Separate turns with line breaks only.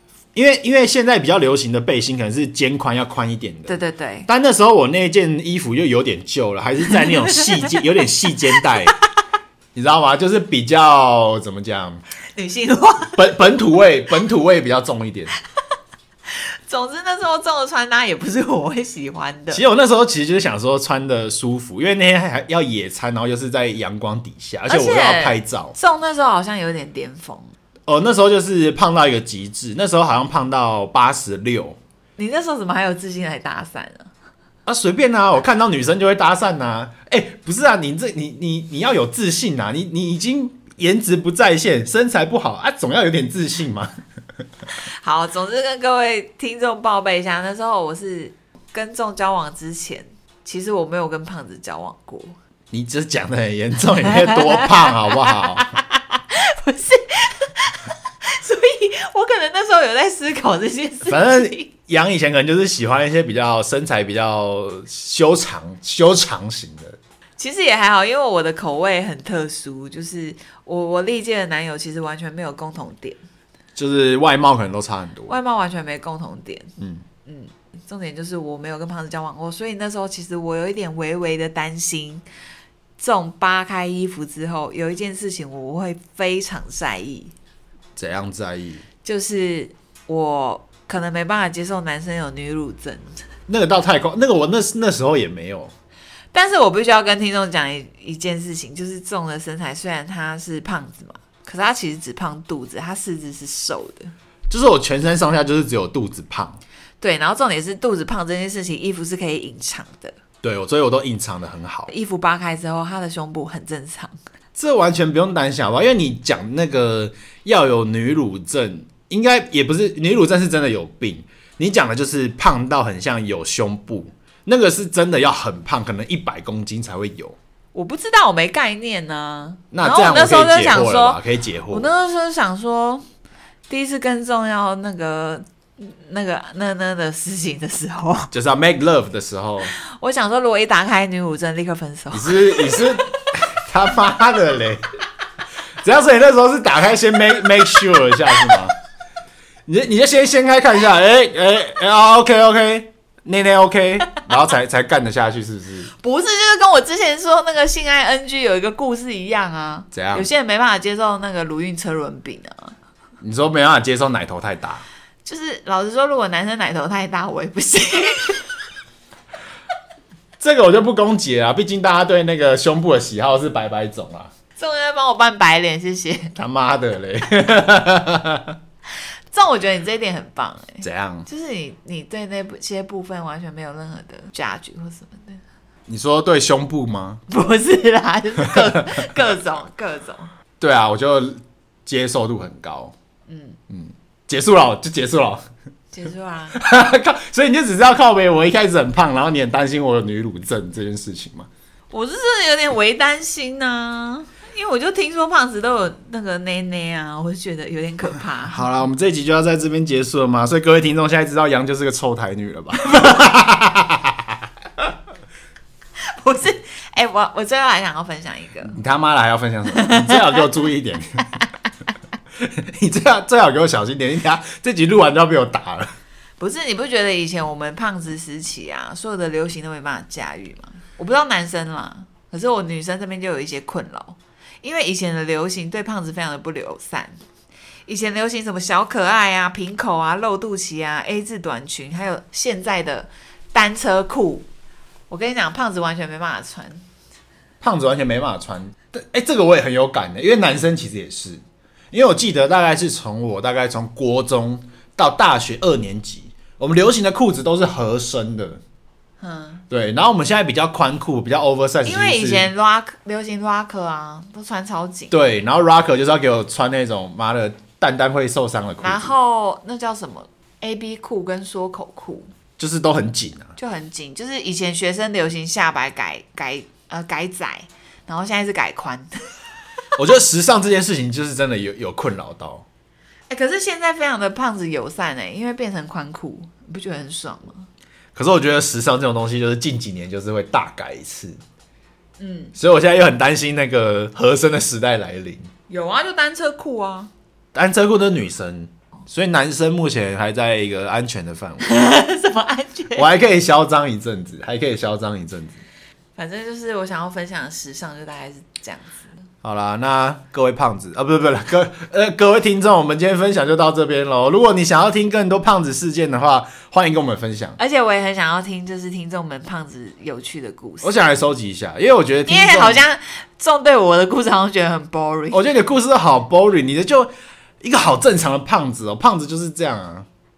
因为因为现在比较流行的背心可能是肩宽要宽一点的，
对对对，
但那时候我那件衣服又有点旧了，还是在那种细肩，有点细肩带，你知道吗？就是比较 怎么讲，
女性化。
本本土味，本土味比较重一点。
总之那时候这种穿搭也不是我会喜欢的
其。实我那时候其实就是想说穿的舒服，因为那天还要野餐，然后又是在阳光底下，而且我又要拍照。
宋那时候好像有点巅峰，
哦，那时候就是胖到一个极致，那时候好像胖到八十六
你那时候怎么还有自信来搭讪呢、
啊，随便啊，我看到女生就会搭讪呐、哎、不是啊，你这你你你要有自信呐、你你已经颜值不在线，身材不好啊，总要有点自信嘛。
好，总之跟各位听众报备一下，那时候我是跟众交往之前，其实我没有跟胖子交往过，
你这讲的很严重，你可以多胖好不好？
不是，所以我可能那时候有在思考这件事
反正
情。
杨以前可能就是喜欢一些比较身材比较修长、修长型的。
其实也还好，因为我的口味很特殊，就是我我历届的男友其实完全没有共同点，
就是外貌可能都差很多，
外貌完全没共同点。
嗯
嗯，重点就是我没有跟胖子交往过，所以那时候其实我有一点微微的担心。这种扒开衣服之后，有一件事情我会非常在意，
怎样在意？
就是我可能没办法接受男生有女乳症，
那个到太空，那个我那那时候也没有，
但是我必须要跟听众讲一一件事情，就是这种的身材虽然他是胖子嘛，可是他其实只胖肚子，他四肢是瘦的。
就是我全身上下就是只有肚子胖，
对，然后重点是肚子胖这件事情，衣服是可以隐藏的，
对我，所以我都隐藏的很好，
衣服扒开之后，他的胸部很正常。
这完全不用担心好不好？因为你讲那个要有女乳症，应该也不是女乳症是真的有病，你讲的就是胖到很像有胸部，那个是真的要很胖，可能一百公斤才会有。
我不知道，我没概念呢、
那
然
这
后我
样
那时候
可以
就
解
想
惑了吧
说？，
可以解惑。
我那时候想说，第一次跟重要那个那个那那的事情的时候，
就是要 make love 的时候，
我想说，如果一打开女乳症，立刻分手
你。是你是他妈的嘞！只要是你那时候是打开先 make make sure 一下是吗？你就你就先掀开看一下，哎哎哎啊，OK OK，内内 OK，然后才才干得下去，是不是？
不是，就是跟我之前说那个性爱 NG 有一个故事一样啊。
怎样
有些人没办法接受那个乳晕车轮饼啊。
你说没办法接受奶头太大，
就是老实说，如果男生奶头太大，我也不行。
这个我就不攻击了啊，毕竟大家对那个胸部的喜好是百百种啊，
这种在帮我扮白脸，谢谢。
他妈的嘞！
这样我觉得你这一点很棒哎、
怎样？
就是你你对那部些部分完全没有任何的 judge 或什么的，
你说对胸部吗？
不是啦，就是各各种各种。
对啊，我就接受度很高。嗯嗯，结束了就结束了。
结束啊！
靠，所以你就只知道靠北。我一开始很胖，然后你很担心我有女乳症这件事情嘛？
我是真的有点微担心呢、因为我就听说胖子都有那个奶奶啊，我就觉得有点可怕。
好了，我们这一集就要在这边结束了嘛。所以各位听众现在知道杨就是个臭台女了吧？
不是，哎、我我最后还想要分享一个，
你他妈的还要分享什么？你最好给我注意一点。 你最好最好给我小心点，你等下这集录完就要被我打了。
不是你不觉得以前我们胖子时期啊，所有的流行都没办法驾驭吗？我不知道男生啦，可是我女生这边就有一些困扰，因为以前的流行对胖子非常的不友善。以前流行什么小可爱啊、平口啊、露肚脐啊、A 字短裙，还有现在的单车裤，我跟你讲，胖子完全没办法穿。
胖子完全没办法穿。但哎、这个我也很有感的，因为男生其实也是，因为我记得大概是从我大概从国中到大学二年级，我们流行的裤子都是合身的。
嗯，
对，然后我们现在比较宽裤，比较 oversize，
因为
其实
以
是
前 rock 流行 rock 啊，都穿超紧。
对，然后 rocker 就是要给我穿那种妈的蛋蛋会受伤的裤
然
子，
后那叫什么 A B 裤跟缩口裤
就是都很紧啊。
就很紧，就是以前学生流行下摆改改呃改窄，然后现在是改宽。
我觉得时尚这件事情就是真的有有困扰到，
哎、可是现在非常的胖子友善哎、因为变成宽裤，你不觉得很爽吗？
可是我觉得时尚这种东西就是近几年就是会大改一次，嗯，所以我现在又很担心那个合身的时代来临。
有啊，就单车裤啊，
单车裤都是女生，所以男生目前还在一个安全的 范围，
什么安全？
我还可以嚣张一阵子，还可以嚣张一阵子。
反正就是我想要分享的时尚，就大概是这样子。
好啦，那各位胖子啊，不是不是各呃各位听众，我们今天分享就到这边喽。如果你想要听更多胖子事件的话，欢迎跟我们分享。
而且我也很想要听，就是听众们胖子有趣的故事
我，想来收集一下，因为我觉得听
因为
众
好像众对我的故事好像觉得很 boring。
我觉得你的故事都好 boring，你的就一个好正常的胖子哦，胖子就是这样啊。